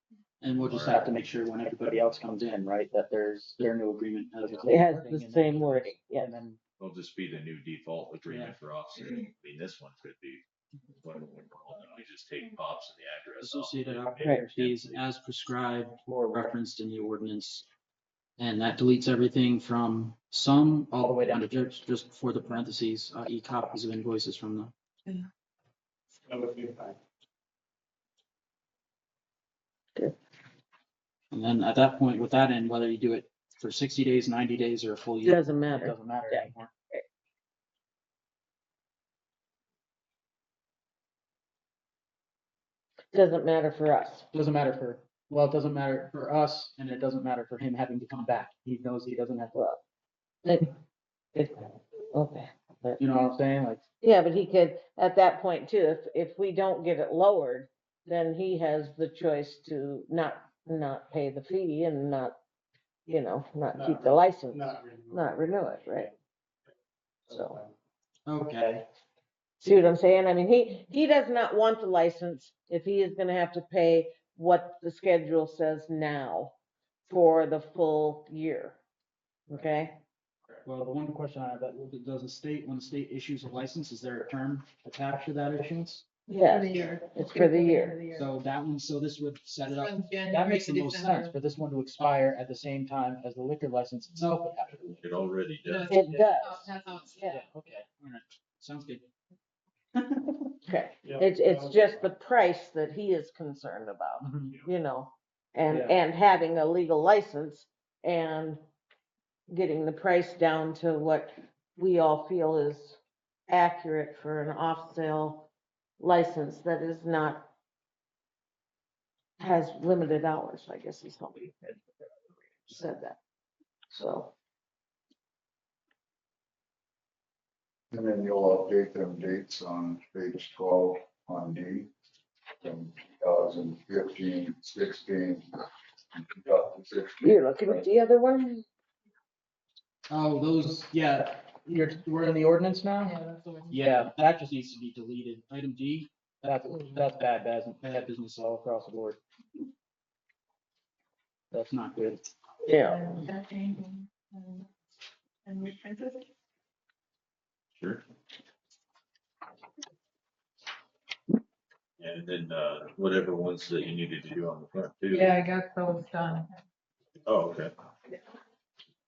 And we'll just have to make sure when everybody else comes in, right, that there's, their new agreement. has the same It has wording the and- same wording, yeah. And then, It'll just be the new default Yeah. agreement for officers. I mean, this one could be. what we want. We just take pops and the address off. associated operator fees as prescribed or referenced in the ordinance. And that deletes everything from sum all the way down to just, just before the parentheses, i.e. copies of invoices from the that would be fine. And then at that point, with that in, whether you do it for sixty days, ninety days, or a full It year, doesn't it matter. doesn't matter Yeah. anymore. Doesn't matter for us. Doesn't matter for, well, it doesn't matter for us, and it doesn't matter for him having to come back. He knows he doesn't have to, It- Okay. you know what I'm saying? Like, Yeah, but he could, at that point too, if, if we don't get it lowered, then he has the choice to not, not pay the fee and not, you know, not keep the license, Not really. not renew it, right? So. okay. See what I'm saying? I mean, he, he does not want the license if he is gonna have to pay what the schedule says now for the full year. Okay? Well, the one question I have, that, does the state, when the state issues a license, is there a term attached to that issuance? For Yeah, the year. It's for the year. So that one, so this would set it up, From January that makes to the most sense December. for this one to expire at the same time as the liquor license itself would have to. It already does. it Oh, does. that's how it's- Yeah, okay. All right, sounds good. okay. Yeah. It's, it's just the price that he is concerned about, you know? And, Yeah. and having a legal license and getting the price down to what we all feel is accurate for an off-sale license that is not, has limited hours, I guess is how we had said that. So, And then you'll update them dates on page twelve on D, from 2015, 16, 2016. you're looking at the other one? Oh, those, yeah, you're, we're in the ordinance now? Yeah, that's the one. Yeah, that just needs to be deleted. Item D, that's, that's bad, bad, bad business all across the board. That's not good. Yeah. And that thing, and- and we printed it. Sure. And then, uh, whatever ones that you needed to do on the front too. Yeah, I got those done. Oh, okay.